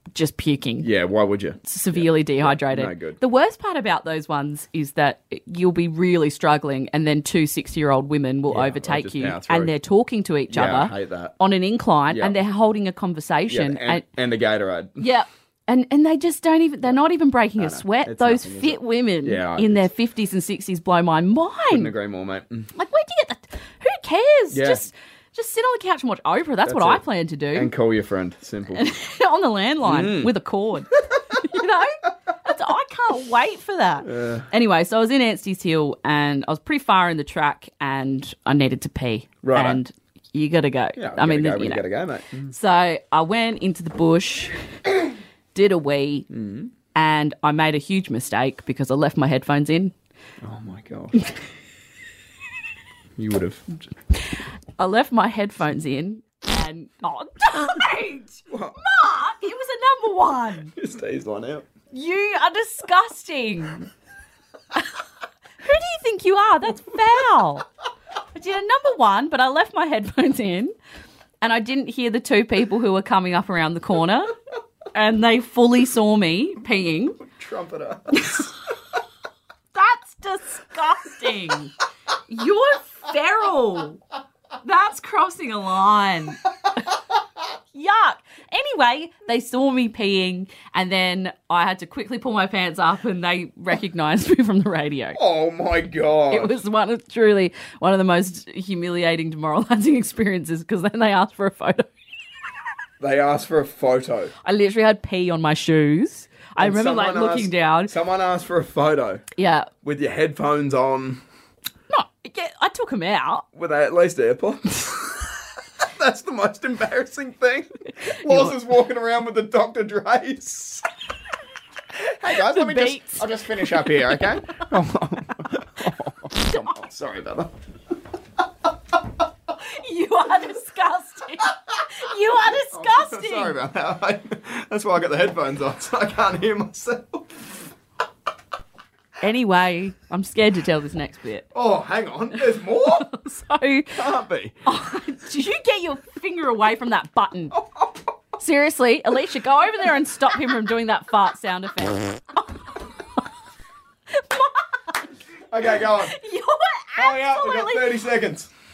just puking. Yeah, why would you? severely dehydrated. no good. The worst part about those ones is that you'll be really struggling, and then two six-year-old women will they'll overtake just you, power through. and they're talking to each Yeah, I other hate that. on an incline, Yeah. and they're holding a Yeah, conversation, and, and, and, the Gatorade. yeah. And, and they just don't even, they're not even breaking a sweat. it's Those nothing, is fit women Yeah, I- in their 50s and 60s blow my mind. Couldn't agree more, mate. Mm. Like, where do you get that? Who cares? Yeah. Just just sit on the couch and watch Oprah. That's, what it. I plan to do And call your friend. Simple. on the Mm. landline with a cord. you know? That's, I can't wait for that. Anyway, so I was in Anstey's Hill and I was pretty far in the track and I needed to pee. Right. And you gotta go. Yeah, I mean, go, the- we you know. gotta go, mate. Mm. So I went into the bush, did a wee, Mm. and I made a huge mistake because I left my headphones in. Oh my god. you would have. I left my headphones in and oh don't Mark, it was a number one. Just teased one out. You are disgusting. Who do you think you are? That's foul. I did a number one, but I left my headphones in and I didn't hear the two people who were coming up around the corner and they fully saw me peeing. Trumpeter. That's disgusting. You're feral. That's crossing a line. Yuck. Anyway, they saw me peeing, and then I had to quickly pull my pants up, and they recognized me from the radio. oh my god. It was one of truly one of the most humiliating, demoralizing experiences because then they asked for a photo. They asked for a photo. I literally had pee on my shoes. I And remember like someone looking asked- down. Someone asked for a photo Yeah. with your headphones on. No, yeah, I took him out. Were they at least AirPods? That's the most embarrassing thing. Loz is walking around with the Dr. Dre's. Hey guys, let me beats. just. I'll just finish up here, okay? oh, sorry about that. You are disgusting. You are disgusting. Oh, Sorry about that. that's why I got the headphones on, so I can't hear myself. Anyway, I'm scared to tell this next bit. Oh, hang on. There's more? So, do can't be. you get your finger away from that button? Seriously, Alicia, go over there and stop him from doing that fart sound effect. Okay, go on. You're Hurry up. We've Oh, got absolutely. 30 seconds.